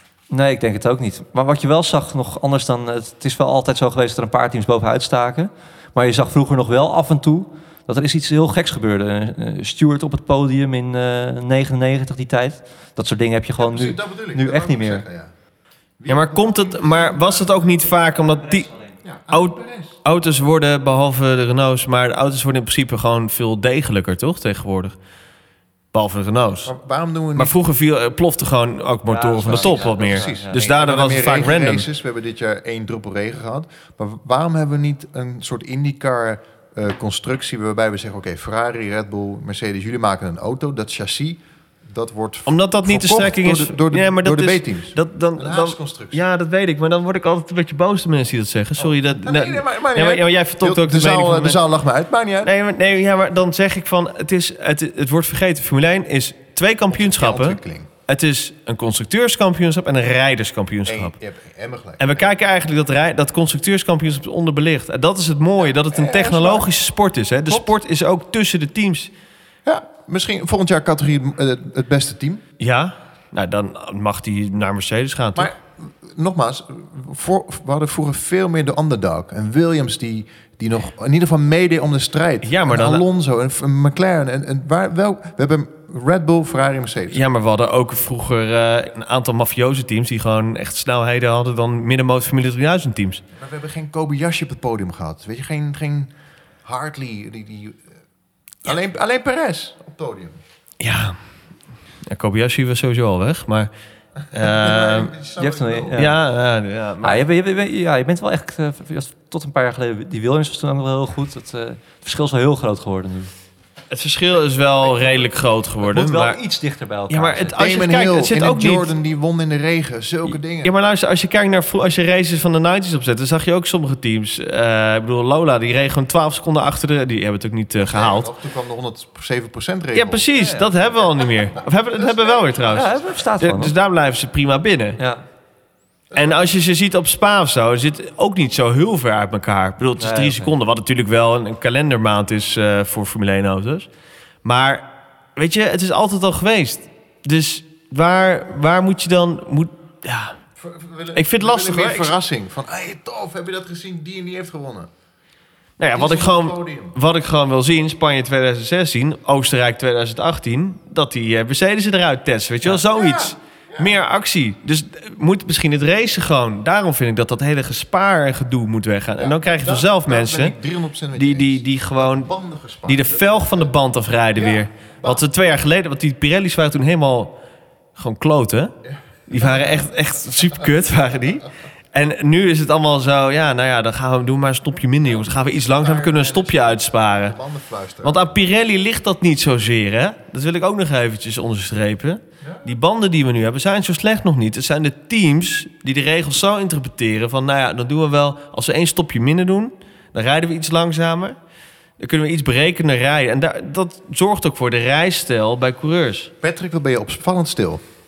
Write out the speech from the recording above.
Nee, ik denk het ook niet. Maar wat je wel zag, nog anders dan... Het is wel altijd zo geweest dat er een paar teams bovenuit staken. Maar je zag vroeger nog wel af en toe... dat er is iets heel geks gebeurde. Eh, eh, Stewart op het podium in eh 99, die tijd. Dat soort dingen heb je gewoon nu... ik. nu echt niet meer. zeggen, ja. Ja, maar komt het? Maar was het ook niet vaak omdat die Ja, auto's worden, behalve de Renaults, maar de auto's worden in principe gewoon veel degelijker, toch? Tegenwoordig. Behalve de Renaults. Maar waarom doen we Maar vroeger viel, eh, plofte gewoon ook motoren van de top wat meer. Precies. Dus Ja, daardoor was het vaak random. races. We hebben dit jaar één druppel regen gehad. Maar waarom hebben we niet een soort IndyCar eh, constructie waarbij we zeggen... oké, Ferrari, Red Bull, Mercedes, jullie maken een auto. Dat chassis dat wordt Omdat dat niet de strekking door is... de, door de, Ja, maar door dat de is- B-teams. Dat, dan, Een dan, ja, dat weet ik. Maar dan word ik altijd een beetje boos de mensen die dat zeggen. Sorry, dat... Nee, nee, maar, maar, maar, ja, maar jij vertolkt ook de, de, zaal, van de zaal lacht me uit, maakt niet uit. Nee, maar, nee, ja, maar dan zeg ik van... Het, is, het, het wordt vergeten. Formule 1 is twee kampioenschappen. Het is een constructeurskampioenschap en een rijderskampioenschap. je hebt helemaal gelijk. En we kijken eigenlijk dat, rij, dat constructeurskampioenschap is onderbelicht. En dat is het mooie, dat het een technologische sport is. Hè? De sport is ook tussen de teams. Ja, misschien volgend jaar categorie eh, het beste team. Ja, nou dan mag die naar Mercedes gaan, toch? Maar nogmaals, voor, we hadden vroeger veel meer de underdog. En Williams die, die nog in ieder geval meedeed om de strijd. Ja, maar En dan- Alonso en, en McLaren. En, en waar, wel, we hebben Red Bull, Ferrari, Mercedes. Ja, maar we hadden ook vroeger eh, een aantal mafioze teams... die gewoon echt snelheden hadden dan middenmoot Formule 3000 teams. Maar we hebben geen Kobayashi op het podium gehad. Weet je, geen, geen Hartley. Die, die, alleen, alleen Perez op het podium. Ja, ja Kobayashi was sowieso al weg, maar... eh, Ja, je hebt een- ja, ja. ja, ja, maar- Ah, je, bent- je, bent- ja, je bent wel echt... eh, tot een paar jaar geleden... Die Williams was toen ook wel heel goed. Het, eh, het verschil is wel heel groot geworden nu. Het verschil is wel redelijk groot Het geworden. moet wel maar, iets dichter bij elkaar ja, maar het, als je kijkt, Hill het zit ook de niet... Jordan die won in de regen. Zulke dingen. Ja, maar luister, als je kijkt naar als je races van de 90s opzet, dan zag je ook sommige teams. eh, ik bedoel, Lola, die reed gewoon 12 seconden achter de. Die hebben het ook niet eh, gehaald. Ja, toen kwam de 107% regel. Ja, precies. Dat hebben we al niet meer. Of hebben, dat hebben we wel weer trouwens. Ja, staat van. dus daar blijven ze prima binnen. ja. En als je ze ziet op Spa of zo, zit het ook niet zo heel ver uit elkaar. Ik bedoel, het is drie seconden, wat natuurlijk wel een, een kalendermaand is eh, voor Formule 1 auto's. Maar weet je, het is altijd al geweest. Dus waar, waar moet je dan... Moet, ja, willen- Ik vind het lastig, meer verrassing. Van, hey, tof, heb je dat gezien? Die en die heeft gewonnen. Nou ja, wat ik, gewoon, wat ik gewoon wil zien, Spanje 2016, Oostenrijk 2018, dat die eh, Mercedes eruit testen, weet je wel, zoiets. Meer actie. Dus moet misschien het racen gewoon. Daarom vind ik dat dat hele gespaar en gedoe moet weggaan. en dan krijg je vanzelf mensen ik 300% met die, die, die gewoon die de velg van de band afrijden weer. Want we twee jaar geleden, want die Pirelli's waren toen helemaal gewoon kloten. Die waren echt, echt super kut, waren die. En nu is het allemaal zo, ja, nou ja, dan gaan we doen maar een stopje minder, jongens. Dan gaan we iets langzamer kunnen we een stopje uitsparen. Want aan Pirelli ligt dat niet zozeer, hè? Dat wil ik ook nog eventjes onderstrepen. Die banden die we nu hebben zijn zo slecht nog niet. Het zijn de teams die de regels zo interpreteren van... nou ja, dan doen we wel... als we één stopje minder doen, dan rijden we iets langzamer. Dan kunnen we iets berekenen rijden. En daar, dat zorgt ook voor de rijstijl bij coureurs. Patrick, wat ben je opvallend stil?